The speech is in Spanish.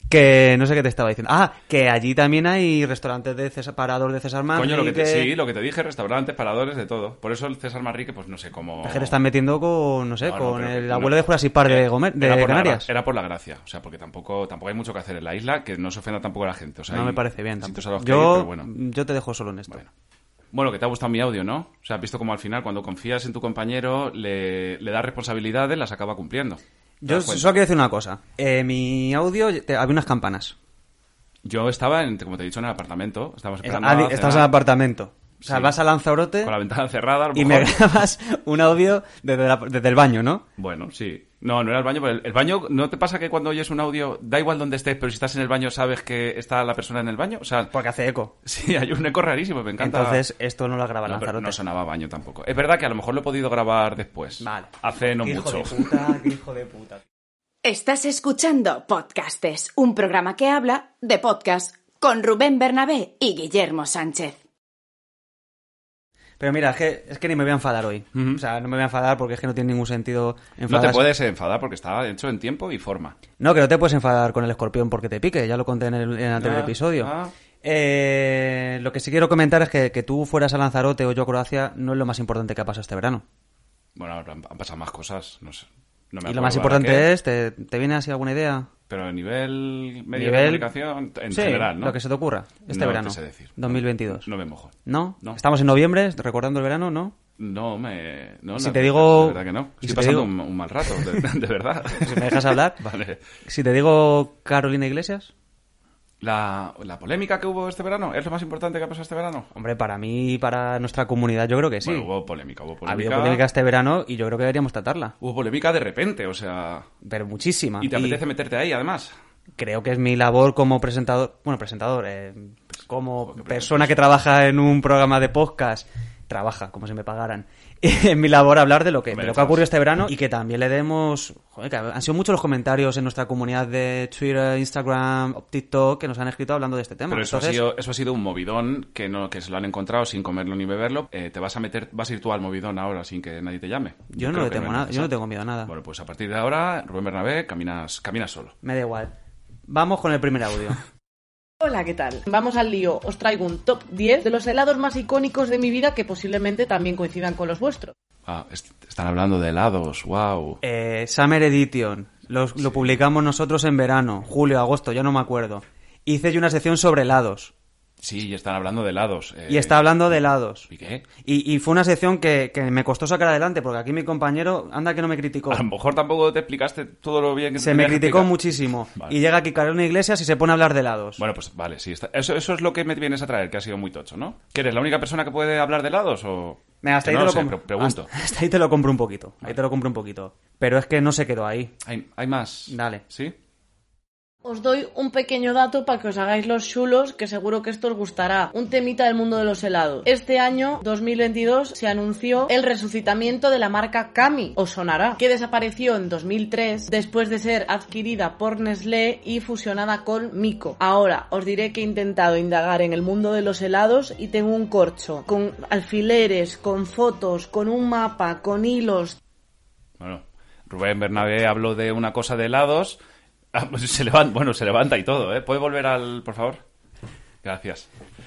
Que no sé qué te estaba diciendo. Ah, que allí también hay restaurantes de César, parador de César Manrique. Coño, lo que te, sí, lo que te dije, restaurantes, paradores, de todo. Por eso el César Manrique, pues no sé cómo. La gente están metiendo con, no sé, No, no, con pero que- el no. abuelo de Jurassic Park de, Gomer, de Era por la Canarias. gra- era por la gracia, o sea, porque tampoco, tampoco hay mucho que hacer en la isla que no se ofenda tampoco a la gente. O sea, no hay me parece bien sitios tampoco. a los que ir, Yo, pero bueno. yo te dejo solo en esto. Bueno. Bueno, que te ha gustado mi audio, ¿no? O sea, has visto como al final, cuando confías en tu compañero, le, le das responsabilidades, las acaba cumpliendo. ¿Te Yo das cuenta? solo quiero decir una cosa. Eh, mi audio, te- había unas campanas. Yo estaba, en, como te he dicho, en el apartamento. Estábamos esperando. Ah, a di- Estás en el cenar, apartamento. O sea, Sí. vas a Lanzarote Con la ventana cerrada, a lo y me mejor. grabas un audio desde, la- desde el baño, ¿no? Bueno, sí. No, no era el baño, pero el, el baño, ¿no te pasa que cuando oyes un audio, da igual dónde estés, pero si estás en el baño sabes que está la persona en el baño? O sea, Porque hace eco. sí, hay un eco rarísimo, me encanta. Entonces, esto no lo graba no, pero Lanzarote. no sonaba baño tampoco. Es verdad que a lo mejor lo he podido grabar después. Vale. Hace no Qué mucho. Hijo de puta, qué hijo de puta. Estás escuchando Podcastes, un programa que habla de podcast con Rubén Bernabé y Guillermo Sánchez. Pero mira, es que, es que ni me voy a enfadar hoy. O sea, no me voy a enfadar porque es que no tiene ningún sentido No te enfadarse. puedes enfadar porque está hecho en tiempo y forma. No, que no te puedes enfadar con el escorpión porque te pique, ya lo conté en el, en el anterior Ah, episodio. ah. Eh, lo que sí quiero comentar es que, que tú fueras a Lanzarote o yo a Croacia no es lo más importante que ha pasado este verano. Bueno, han, han pasado más cosas, no sé. No Y me acuerdo lo más ahora importante qué, es, ¿te, te viene así alguna idea? Pero a nivel medio Nivel- de comunicación, en Sí, general, ¿no? Lo que se te ocurra este No verano. te sé decir. 2022. No me mojo. ¿No? No. Estamos en noviembre, recordando el verano, ¿no? No, me. No, Si la- te digo- De verdad que no. y si Estoy te pasando digo- un, un mal rato, de, de verdad. Si me dejas hablar. Vale. Si te digo Carolina Iglesias. La, la polémica que hubo este verano, ¿es lo más importante que ha pasado este verano? Hombre, para mí y para nuestra comunidad yo creo que sí. Bueno, hubo polémica, hubo ha habido polémica. polémica este verano y yo creo que deberíamos tratarla. Hubo polémica de repente, o sea. Pero muchísima. Y te apetece meterte ahí, además. creo que es mi labor como presentador, bueno, presentador, eh, como Joder, qué persona que trabaja en un programa de podcast, trabaja, como si me pagaran. Es mi labor hablar de lo que, de Hombre, lo que ha ocurrido estás- este verano y que también le demos... Joder, que han sido muchos los comentarios en nuestra comunidad de Twitter, Instagram, TikTok que nos han escrito hablando de este tema. Pero eso, Entonces, ha sido, eso ha sido un movidón que no que se lo han encontrado sin comerlo ni beberlo. Eh, te vas a meter, vas a ir tú al movidón ahora sin que nadie te llame. Yo no creo le que temo es nada, yo no necesario. tengo miedo a nada. Bueno, pues a partir de ahora, Rubén Bernabé, caminas, caminas solo. Me da igual. Vamos con el primer audio. Hola, ¿qué tal? Vamos al lío. Os traigo un top 10 de los helados más icónicos de mi vida que posiblemente también coincidan con los vuestros. Ah, est- están hablando de helados, wow. Eh, Summer Edition. Los- Lo publicamos nosotros en verano, julio, agosto, ya no me acuerdo. Hice yo una sección sobre helados. Sí, y están hablando de helados. eh. Y está hablando de helados. ¿Y qué? Y, y fue una sección que, que me costó sacar adelante, porque aquí mi compañero, anda que no me criticó. A lo mejor tampoco te explicaste todo lo bien que Se te me tenías que criticó explicar. muchísimo. Vale. Y llega aquí Carolina Iglesias y se pone a hablar de helados. Bueno, pues vale, sí. está- Eso, eso es lo que me vienes a traer, que ha sido muy tocho, ¿no? ¿Que eres la única persona que puede hablar de helados o...? Venga, hasta ahí Que no te lo lo sé, compro. pre- pregunto. Hasta, hasta ahí te lo compro un poquito. Ahí te lo compro un poquito. Pero es que no se quedó ahí. ¿Hay, hay más? Dale. ¿Sí? Os doy un pequeño dato para que os hagáis los chulos, que seguro que esto os gustará. Un temita del mundo de los helados. Este año, 2022, se anunció el resucitamiento de la marca Kami, os sonará, que desapareció en 2003 después de ser adquirida por Nestlé y fusionada con Mico. Ahora, os diré que he intentado indagar en el mundo de los helados y tengo un corcho, con alfileres, con fotos, con un mapa, con hilos, Bueno, Rubén Bernabé habló de una cosa de helados. Ah, pues se levanta, bueno, se levanta y todo, ¿eh? ¿Puede volver al, por favor? Gracias.